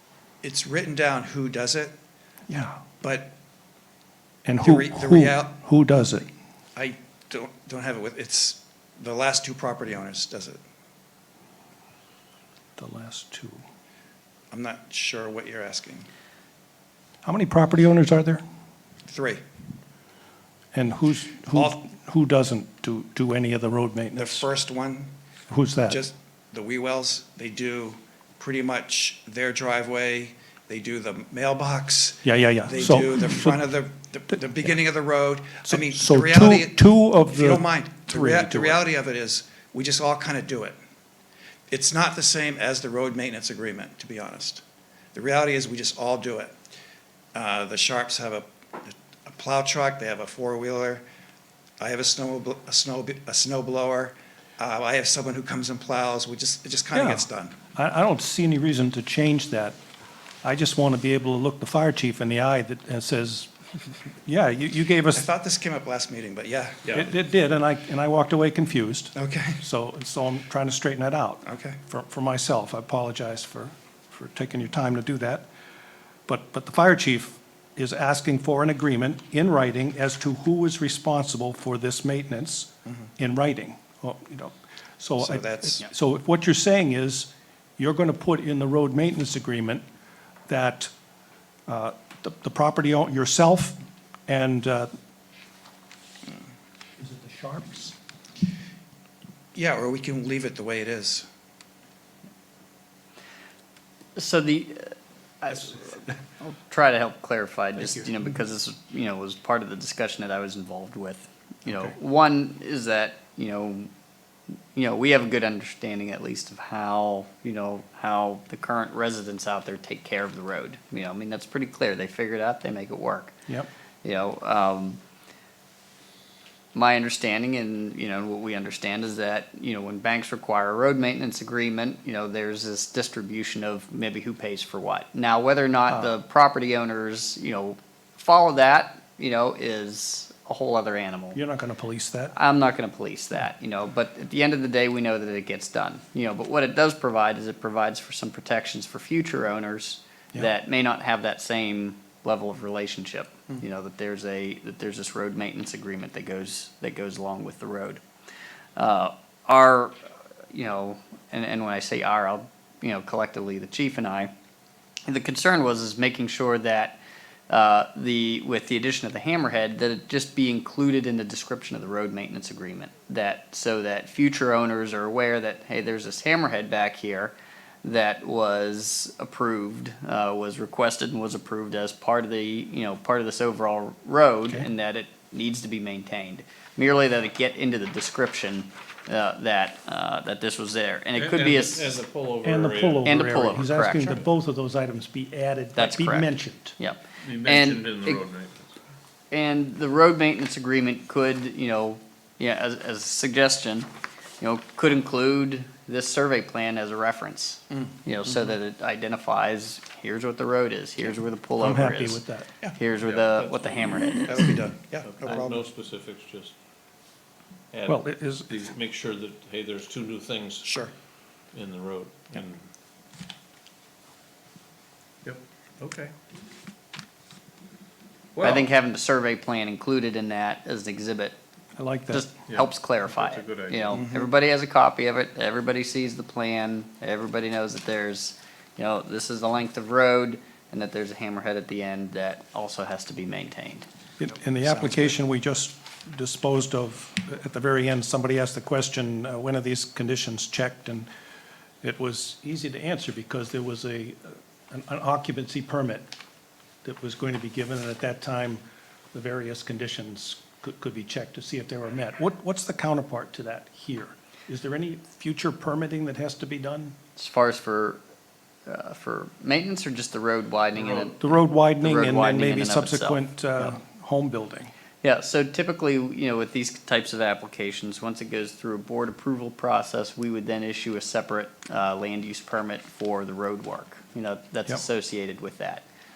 It's written down who does it, Yeah. but And The who, re- the who, real- who does it? I don't, don't have it with, it's the last two property owners does it. The last two. I'm not sure what you're asking. How many property owners are there? Three, And who's, who, All- who doesn't do, do any of the road the maintenance? first one, Who's that? just the Wewells, they do pretty much their driveway, they do the mailbox, Yeah, yeah, yeah. they So- do the so- front of the, the, the beginning of the road. I So- mean, so the reality. two- two of If you the don't mind, the three rea- do the it. reality of it is, we just all kind of do it. It's not the same as the road maintenance agreement, to be honest. The reality is, we just all do it. Uh, the Sharps have a, a plow truck, they have a four-wheeler. I have a snow, bl- a snow, a snow blower. Uh, I have someone who comes and plows. We just, it just kind of Yeah. gets done. I, I don't see any reason to change that. I just want to be able to look the fire chief in the eye that and says, yeah, you, you gave I us, thought this came up last meeting, but yeah. it, it did, and I, and I walked away confused. Okay. So, so I'm trying to straighten that out. Okay. For, for myself, I apologize for, for taking your time to do that. But, but the fire chief is asking for an agreement in writing as to who is responsible for this maintenance in writing, Well, you know. So Mm-hmm. So I- that's- So if what you're saying is, you're going to put in the road maintenance agreement that uh, the the property, own- yourself and, uh, is it the Sharps? Yeah, or we can leave it the way it is. So the, uh, I- I'll try to help clarify, just, you know, because this, you know, was part of the discussion that I was involved with. You know, Okay. one is that, you know, you know, we have a good understanding at least of how, you know, how the current residents out there take care of the road. You know, I mean, that's pretty clear. They figure it out, they make it work. Yep. You know, um, my understanding and, you know, what we understand is that, you know, when banks require a road maintenance agreement, you know, there's this distribution of maybe who pays for what. Now, whether or not the property owners, you know, follow that, you know, is a whole other animal. You're not going to police that. I'm not going to police that, you know, but at the end of the day, we know that it gets done, you know, but what it does provide is it provides for some protections for future owners Yeah. that may not have that same level of relationship, you know, that there's a, that there's this road maintenance agreement that goes, that goes along with the road. Uh, our, you know, and, and when I say our, I'll, you know, collectively, the chief and I, the concern was is making sure that uh, the with the addition of the hammerhead that it just be included in the description of the road maintenance agreement that so that future owners are aware that hey there's this hammerhead back here that was approved uh, was requested and was approved as part of the you know part of this overall road Okay. and that it needs to be maintained merely that it get into the description uh, that uh, that this was there and it could be a s- As a pullover. And the area. pullover And the area. pullover, He's correct. asking that both of those items be added, That's be correct. mentioned. yep You And mentioned it in the it- road maintenance. And the road maintenance agreement could, you know, yeah, as, as a suggestion, you know, could include this survey plan as a reference. Mm. You know, Mm-hmm. so that it identifies, here's what the road is, here's where the pullover is. happy with that. Yeah. Here's where Yeah, the, that's what the hammerhead That is. would be done. Yeah, no No- No problem. specifics, just add, Well, it is, these- make sure that, hey, there's two new things Sure. in the road. and- Yep, okay. I think having the survey plan included in that as an exhibit I like that. just Yeah. helps clarify That's a good it. You idea. know, everybody has a copy of it, everybody sees the plan, everybody knows that there's, you know, this is the length of road and that there's a hammerhead at the end that also has to be maintained. In- In the application we just disposed of, at the very end, somebody asked the question, uh, when are these conditions checked? And it was easy to answer because there was a, an an occupancy permit that was going to be given, and at that time, the various conditions could, could be checked to see if they were met. What, what's the counterpart to that here? Is there any future permitting that has to be done? As far as for, uh, for maintenance or just the road widening and The road widening and then widening in maybe and of itself, subsequent uh, home building. Yeah, so typically, you know, with these types of applications, once it goes through a board approval process, we would then issue a separate uh, land use permit for the road work, you know, that's Yep. associated with that.